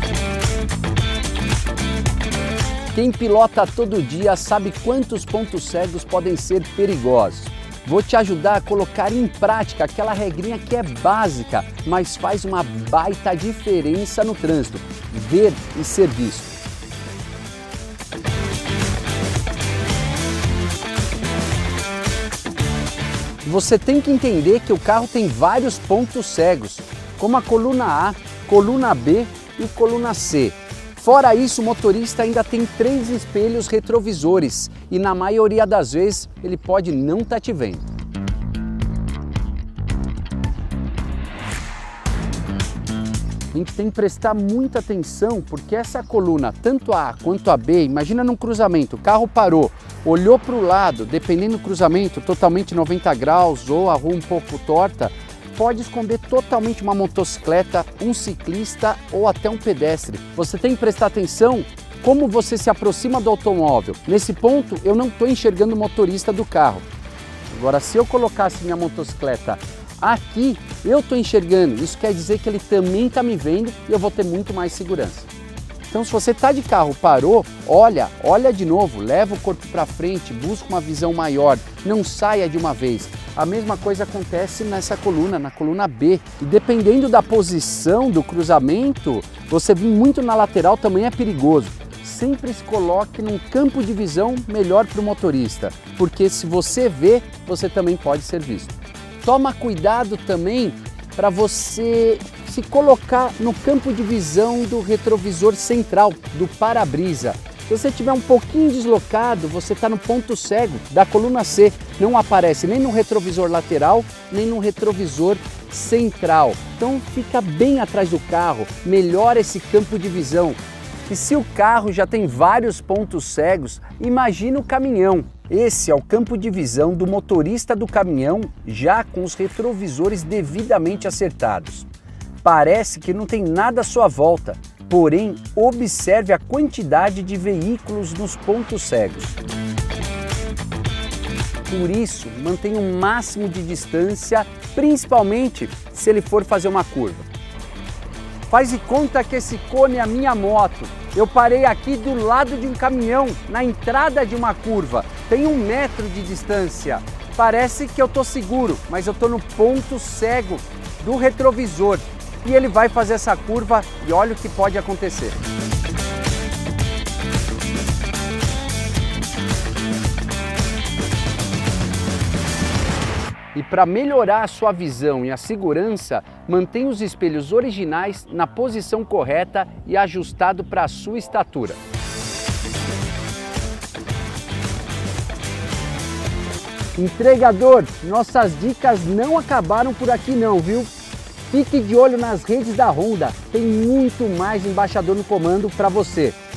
Quem pilota todo dia sabe quantos pontos cegos podem ser perigosos. Vou te ajudar a colocar em prática aquela regrinha que é básica, mas faz uma baita diferença no trânsito: ver e ser visto. Você tem que entender que o carro tem vários pontos cegos, como a coluna A, coluna B e coluna C. Fora isso, o motorista ainda tem três espelhos retrovisores e na maioria das vezes ele pode não estar tá te vendo. A gente tem que prestar muita atenção porque essa coluna, tanto a A quanto a B, imagina num cruzamento, o carro parou, olhou para o lado, dependendo do cruzamento, totalmente 90 graus ou a rua um pouco torta, pode esconder totalmente uma motocicleta, um ciclista ou até um pedestre. Você tem que prestar atenção como você se aproxima do automóvel. Nesse ponto, eu não estou enxergando o motorista do carro. Agora, se eu colocasse minha motocicleta aqui, eu estou enxergando. Isso quer dizer que ele também está me vendo e eu vou ter muito mais segurança. Então, se você está de carro, parou, olha, olha de novo, leva o corpo para frente, busca uma visão maior, não saia de uma vez. A mesma coisa acontece nessa coluna, na coluna B. E dependendo da posição do cruzamento, você vir muito na lateral também é perigoso. Sempre se coloque num campo de visão melhor para o motorista, porque se você vê, você também pode ser visto. Toma cuidado também para você se colocar no campo de visão do retrovisor central, do para-brisa. Se você estiver um pouquinho deslocado, você está no ponto cego da coluna C. Não aparece nem no retrovisor lateral, nem no retrovisor central. Então fica bem atrás do carro, melhora esse campo de visão. E se o carro já tem vários pontos cegos, imagine o caminhão. Esse é o campo de visão do motorista do caminhão, já com os retrovisores devidamente acertados. Parece que não tem nada à sua volta, porém, observe a quantidade de veículos nos pontos cegos. Por isso, mantenha um máximo de distância, principalmente se ele for fazer uma curva. Faz de conta que esse cone é a minha moto. Eu parei aqui do lado de um caminhão, na entrada de uma curva. Tem um metro de distância. Parece que eu estou seguro, mas eu estou no ponto cego do retrovisor e ele vai fazer essa curva e olha o que pode acontecer. E para melhorar a sua visão e a segurança, mantenha os espelhos originais na posição correta e ajustado para a sua estatura. Entregador, nossas dicas não acabaram por aqui não, viu? Fique de olho nas redes da Honda, tem muito mais embaixador no comando para você.